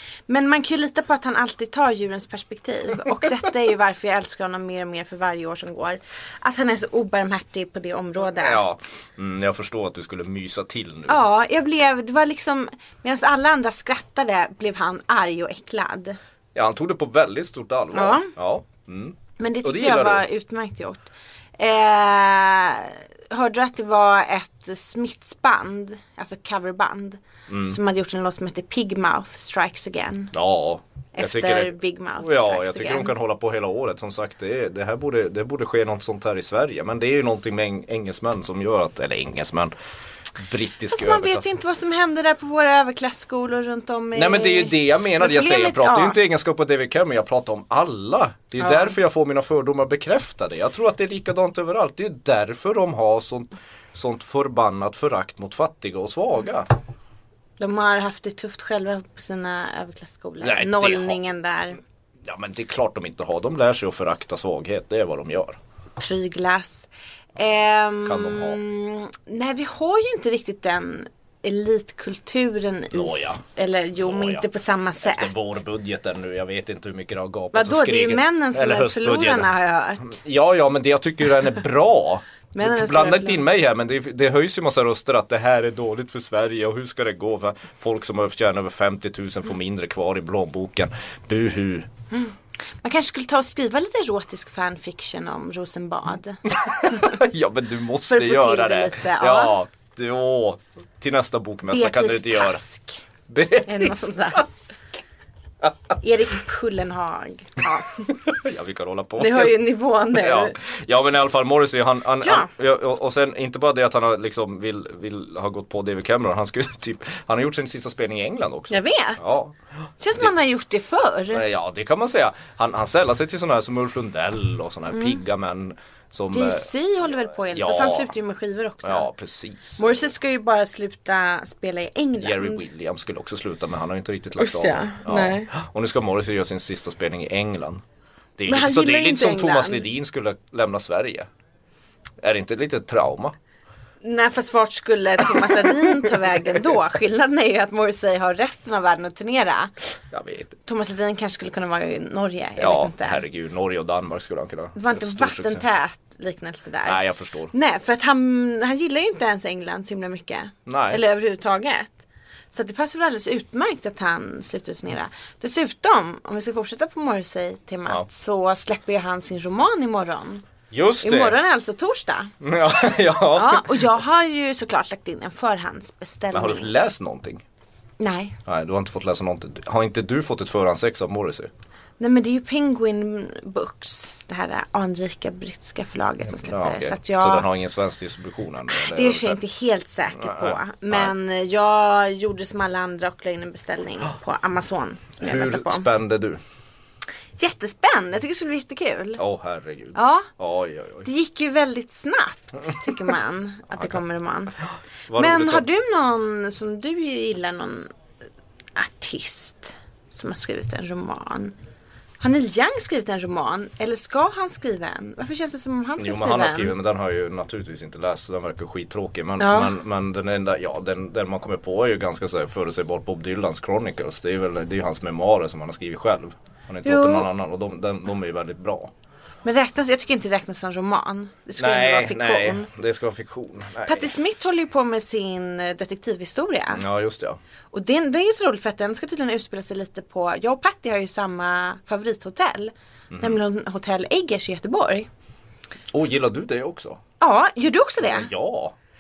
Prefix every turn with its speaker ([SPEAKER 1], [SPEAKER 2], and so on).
[SPEAKER 1] Men man kan ju lita på att han alltid tar djurens perspektiv. Och detta är ju varför jag älskar honom mer och mer för varje år som går. Att han är så obarmhärtig på det området.
[SPEAKER 2] ja. Mm, jag förstår att du skulle mysa till nu.
[SPEAKER 1] Ja, jag blev, det var liksom, medan alla andra skrattade blev han arg och äcklad.
[SPEAKER 2] Ja, han tog det på väldigt stort allvar.
[SPEAKER 1] Ja.
[SPEAKER 2] Ja. Mm.
[SPEAKER 1] Men det
[SPEAKER 2] Och det
[SPEAKER 1] tyckte jag
[SPEAKER 2] gillar
[SPEAKER 1] var
[SPEAKER 2] du?
[SPEAKER 1] utmärkt gjort. Eh, hörde du att det var ett smittsband, alltså coverband,
[SPEAKER 2] Mm.
[SPEAKER 1] som hade gjort en låt som heter Pig Mouth Strikes Again.
[SPEAKER 2] Ja, jag
[SPEAKER 1] Efter
[SPEAKER 2] tycker det,
[SPEAKER 1] Big Mouth
[SPEAKER 2] Ja,
[SPEAKER 1] Strikes
[SPEAKER 2] jag tycker
[SPEAKER 1] Again.
[SPEAKER 2] de kan hålla på hela året. Som sagt, det, är- det här borde, det borde ske något sånt här i Sverige. Men det är ju någonting med eng- engelsmän som gör att, eller engelsmän, brittisk
[SPEAKER 1] Alltså man vet
[SPEAKER 2] överklass.
[SPEAKER 1] ju inte vad som händer där på våra överklassskolor runt om i...
[SPEAKER 2] Nej men det är ju det jag menar.
[SPEAKER 1] Men
[SPEAKER 2] Jag, säger, jag
[SPEAKER 1] problemet-
[SPEAKER 2] pratar ju
[SPEAKER 1] ja.
[SPEAKER 2] inte i egenskap av David Cameron, jag pratar om alla. Det är ju därför jag får mina fördomar bekräftade. Jag tror att det är likadant överallt. Det är därför de har sånt, sånt förbannat förakt mot fattiga och svaga.
[SPEAKER 1] De har haft det tufft själva på sina överklassskolor.
[SPEAKER 2] Nej, det har-
[SPEAKER 1] Nollningen där,
[SPEAKER 2] Ja men det är klart de inte har. De lär sig att förakta svaghet, det är vad de gör.
[SPEAKER 1] pryglas. Ehm,
[SPEAKER 2] Kan de ha.
[SPEAKER 1] Nej vi har ju inte riktigt den elitkulturen i...
[SPEAKER 2] Nåja.
[SPEAKER 1] Eller jo men
[SPEAKER 2] Nåja.
[SPEAKER 1] inte på samma sätt.
[SPEAKER 2] Efter vårbudgeten nu, jag vet inte hur mycket det har gapat och
[SPEAKER 1] Vadå det är ju
[SPEAKER 2] skrikit.
[SPEAKER 1] männen som
[SPEAKER 2] Eller
[SPEAKER 1] är
[SPEAKER 2] höstbudgeten.
[SPEAKER 1] förlorarna har jag hört.
[SPEAKER 2] Ja, ja, men det jag tycker den är bra.
[SPEAKER 1] Männen är
[SPEAKER 2] Du-
[SPEAKER 1] stora
[SPEAKER 2] Blanda inte in
[SPEAKER 1] förlorare.
[SPEAKER 2] mig här, men det, det höjs ju massa röster att det här är dåligt för Sverige och hur ska det gå? För folk som har tjänat över 50 000 får mindre kvar i plånboken. Buhu.
[SPEAKER 1] Man kanske skulle ta och skriva lite erotisk fanfiction om Rosenbad.
[SPEAKER 2] ja, men du måste
[SPEAKER 1] För att få
[SPEAKER 2] göra
[SPEAKER 1] till det
[SPEAKER 2] det.
[SPEAKER 1] lite,
[SPEAKER 2] ja.
[SPEAKER 1] ja.
[SPEAKER 2] du- åh. Till nästa bokmässa kan du inte
[SPEAKER 1] Beatrice
[SPEAKER 2] göra.
[SPEAKER 1] Task. Eller något
[SPEAKER 2] Beatrice
[SPEAKER 1] sånt där. Erik Pullenhag. Ja,
[SPEAKER 2] Ja, vi kan hålla på.
[SPEAKER 1] ni hör ju nivån nu.
[SPEAKER 2] Ja. ja men i alla fall Morrissey han, han,
[SPEAKER 1] Ja.
[SPEAKER 2] han ja, och och sen inte bara det att han har liksom vill, vill ha gått på David Cameron, han skulle typ, han har gjort sin sista spelning i England också.
[SPEAKER 1] Jag vet.
[SPEAKER 2] Ja,
[SPEAKER 1] Känns som man har gjort det förr.
[SPEAKER 2] Nej, ja det kan man säga. Han, han sällar sig till sådana här som Ulf Lundell och
[SPEAKER 1] Mm.
[SPEAKER 2] sådana här pigga män som... eh,
[SPEAKER 1] JC håller väl på enligt,
[SPEAKER 2] Ja.
[SPEAKER 1] fast han slutar ju med skivor också.
[SPEAKER 2] Ja precis.
[SPEAKER 1] Morrissey ska ju bara sluta spela i England.
[SPEAKER 2] Jerry Williams skulle också sluta men han har ju inte riktigt lagt
[SPEAKER 1] Usch,
[SPEAKER 2] av.
[SPEAKER 1] ja. Nej.
[SPEAKER 2] Och nu ska Morrissey göra sin sista spelning i England. Det är
[SPEAKER 1] Men
[SPEAKER 2] lite,
[SPEAKER 1] han
[SPEAKER 2] så det
[SPEAKER 1] gillar
[SPEAKER 2] är
[SPEAKER 1] ju
[SPEAKER 2] lite
[SPEAKER 1] inte
[SPEAKER 2] som Thomas
[SPEAKER 1] England.
[SPEAKER 2] Ledin skulle lämna Sverige. Är det inte lite trauma?
[SPEAKER 1] Nej fast vart skulle Thomas Ledin ta vägen då? Skillnaden är ju att Morrissey har resten av världen att turnera.
[SPEAKER 2] Jag vet inte.
[SPEAKER 1] Thomas Ledin kanske skulle kunna vara i Norge. Jag vet
[SPEAKER 2] Ja,
[SPEAKER 1] inte.
[SPEAKER 2] herregud. Norge och Danmark skulle han kunna.
[SPEAKER 1] Det var inte
[SPEAKER 2] stor succé.
[SPEAKER 1] vattentät liknelse där.
[SPEAKER 2] Nej, jag förstår.
[SPEAKER 1] Nej, för att han, han gillar ju inte ens England så himla mycket.
[SPEAKER 2] Nej.
[SPEAKER 1] Eller överhuvudtaget. Så att det passar väl alldeles utmärkt att han slutar turnera. Dessutom, om vi ska fortsätta på Morrissey-temat,
[SPEAKER 2] Ja.
[SPEAKER 1] så släpper ju han sin roman imorgon.
[SPEAKER 2] Just det.
[SPEAKER 1] Imorgon är alltså torsdag.
[SPEAKER 2] Ja, ja.
[SPEAKER 1] Ja, och jag har ju såklart lagt in en
[SPEAKER 2] Men
[SPEAKER 1] förhandsbeställning.
[SPEAKER 2] har du läst någonting?
[SPEAKER 1] Nej.
[SPEAKER 2] Nej, du har inte fått läsa någonting. Har inte du fått ett förhandsex av Morrissey?
[SPEAKER 1] Nej men det är ju Penguin Books, det här anrika brittiska förlaget som släpper det.
[SPEAKER 2] Ja, okej.
[SPEAKER 1] Så att jag...
[SPEAKER 2] så den har ingen svensk distribution än? eller?
[SPEAKER 1] Det är jag inte helt säker på. Men jag gjorde som alla andra och la in en beställning på Amazon. Som jag väntar
[SPEAKER 2] Hur
[SPEAKER 1] på.
[SPEAKER 2] spände du?
[SPEAKER 1] Jättespänd. Jag tycker det skulle bli jättekul.
[SPEAKER 2] Åh herregud.
[SPEAKER 1] Ja.
[SPEAKER 2] Oj, oj, oj.
[SPEAKER 1] Det gick ju väldigt snabbt tycker man att det kommer roman.
[SPEAKER 2] Vad
[SPEAKER 1] Men
[SPEAKER 2] roligt
[SPEAKER 1] har
[SPEAKER 2] för-
[SPEAKER 1] du någon som du gillar någon artist som har skrivit en roman? Har Neil Young skrivit en roman? Eller ska han skriva en? Varför känns det som om han ska
[SPEAKER 2] Jo men
[SPEAKER 1] skriva
[SPEAKER 2] han har
[SPEAKER 1] en?
[SPEAKER 2] skrivit men den har jag ju naturligtvis inte läst så den verkar skittråkig. Men,
[SPEAKER 1] Ja.
[SPEAKER 2] men, men den enda, ja den, den man kommer på är ju ganska så här förutsägbart Bob Dylans Chronicles. Det är väl, det är ju hans memoarer som han har skrivit själv. Han har inte
[SPEAKER 1] Jo.
[SPEAKER 2] låtit någon annan och de, den, de är ju väldigt bra.
[SPEAKER 1] Men räknas, jag tycker inte det räknas som roman. Det skulle ju vara
[SPEAKER 2] Nej,
[SPEAKER 1] fiktion.
[SPEAKER 2] nej, det ska vara fiktion. Nej.
[SPEAKER 1] Patti Smith håller ju på med sin eh, detektivhistoria.
[SPEAKER 2] Ja just det, ja.
[SPEAKER 1] Och den, den är så rolig för att den ska tydligen utspela sig lite på, jag och Patti har ju samma favorithotell.
[SPEAKER 2] Mhm.
[SPEAKER 1] Nämligen Hotell Eggers i Göteborg.
[SPEAKER 2] Och gillar du det också?
[SPEAKER 1] Ja, gör du också det?
[SPEAKER 2] Ja!